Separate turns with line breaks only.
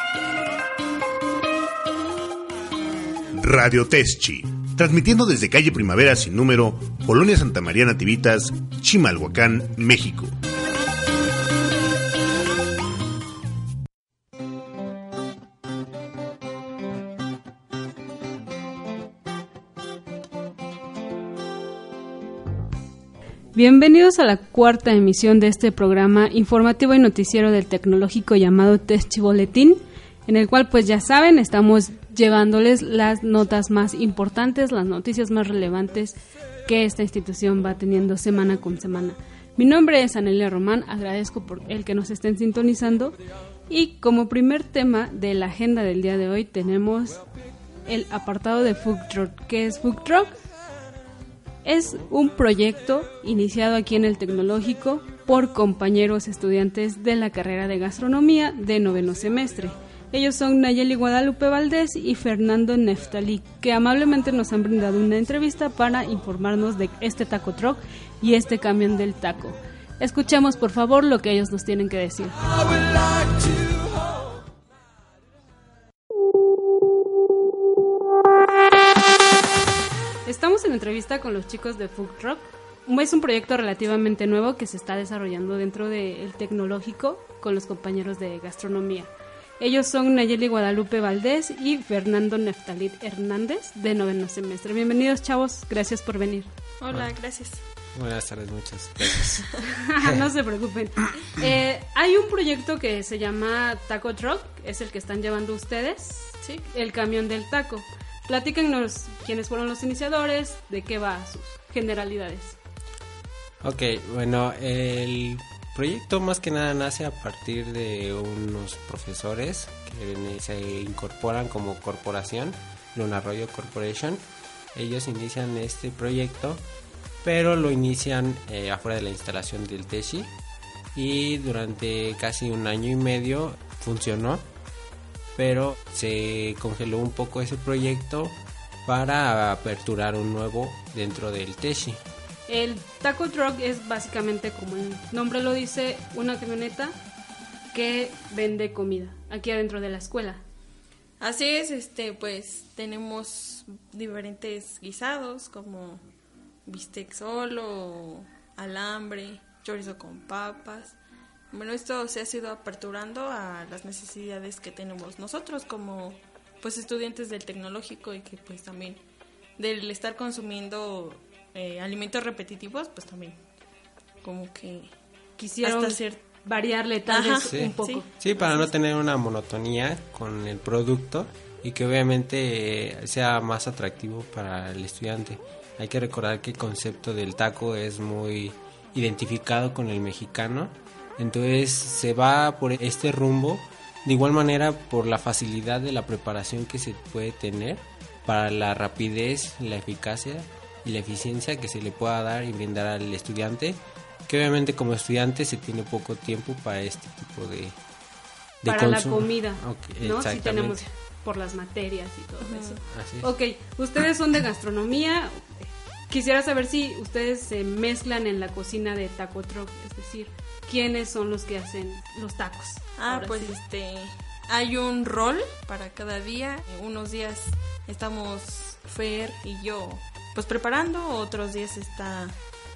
Radio Teschi, transmitiendo desde calle Primavera sin número, Colonia Santa María Nativitas, Chimalhuacán, México.
Bienvenidos a la cuarta emisión de este programa informativo y noticiero del tecnológico llamado Teschi Boletín, en el cual pues ya saben, estamos llevándoles las notas más importantes, las noticias más relevantes que esta institución va teniendo semana con semana. Mi nombre es Anelia Román, agradezco por el que nos estén sintonizando y como primer tema de la agenda del día de hoy tenemos el apartado de Food Truck. ¿Qué es Food Truck? Es un proyecto iniciado aquí en el tecnológico por compañeros estudiantes de la carrera de gastronomía de noveno semestre. Ellos son Nayeli Guadalupe Valdés y Fernando Neftali, que amablemente nos han brindado una entrevista para informarnos de este taco truck y este camión del taco. Escuchemos por favor lo que ellos nos tienen que decir. Estamos en entrevista con los chicos de Food Truck. Es un proyecto relativamente nuevo que se está desarrollando dentro del tecnológico con los compañeros de gastronomía. Ellos son Nayeli Guadalupe Valdés y Fernando Neftalit Hernández de noveno semestre. Bienvenidos chavos, gracias por venir.
Hola, gracias.
Buenas tardes, muchas gracias.
no se preocupen. Eh, hay un proyecto que se llama Taco Truck, es el que están llevando ustedes, ¿sí? El camión del taco. Platíquenos quiénes fueron los iniciadores, de qué va, sus generalidades.
Ok, bueno, el proyecto más que nada nace a partir de unos profesores que se incorporan como corporación, Luna Arroyo Corporation. Ellos inician este proyecto, pero lo inician eh, afuera de la instalación del TESI y durante casi un año y medio funcionó, pero se congeló un poco ese proyecto para aperturar un nuevo dentro del TESI.
El taco truck es básicamente, como el nombre lo dice, una camioneta que vende comida aquí adentro de la escuela.
Así es, este, pues tenemos diferentes guisados como bistec solo, alambre, chorizo con papas. Bueno, esto se ha ido aperturando a las necesidades que tenemos nosotros como pues estudiantes del tecnológico y que pues también del estar consumiendo eh, alimentos repetitivos, pues también como que
quisieron variarle tal vez un poco.
Sí, para no tener una monotonía con el producto y que obviamente eh, sea más atractivo para el estudiante. Hay que recordar que el concepto del taco es muy identificado con el mexicano, entonces se va por este rumbo, de igual manera por la facilidad de la preparación que se puede tener, para la rapidez, la eficacia y la eficiencia que se le pueda dar y brindar al estudiante, que obviamente como estudiante se tiene poco tiempo para este tipo de,
de para la comida, ¿no? Si tenemos por las materias y todo eso. Ok, ustedes son de gastronomía. Quisiera saber si ustedes se mezclan en la cocina de Taco Truck, es decir, quiénes son los que hacen los tacos.
Ah, pues este hay un rol para cada día. Unos días estamos Fer y yo pues preparando, otros días está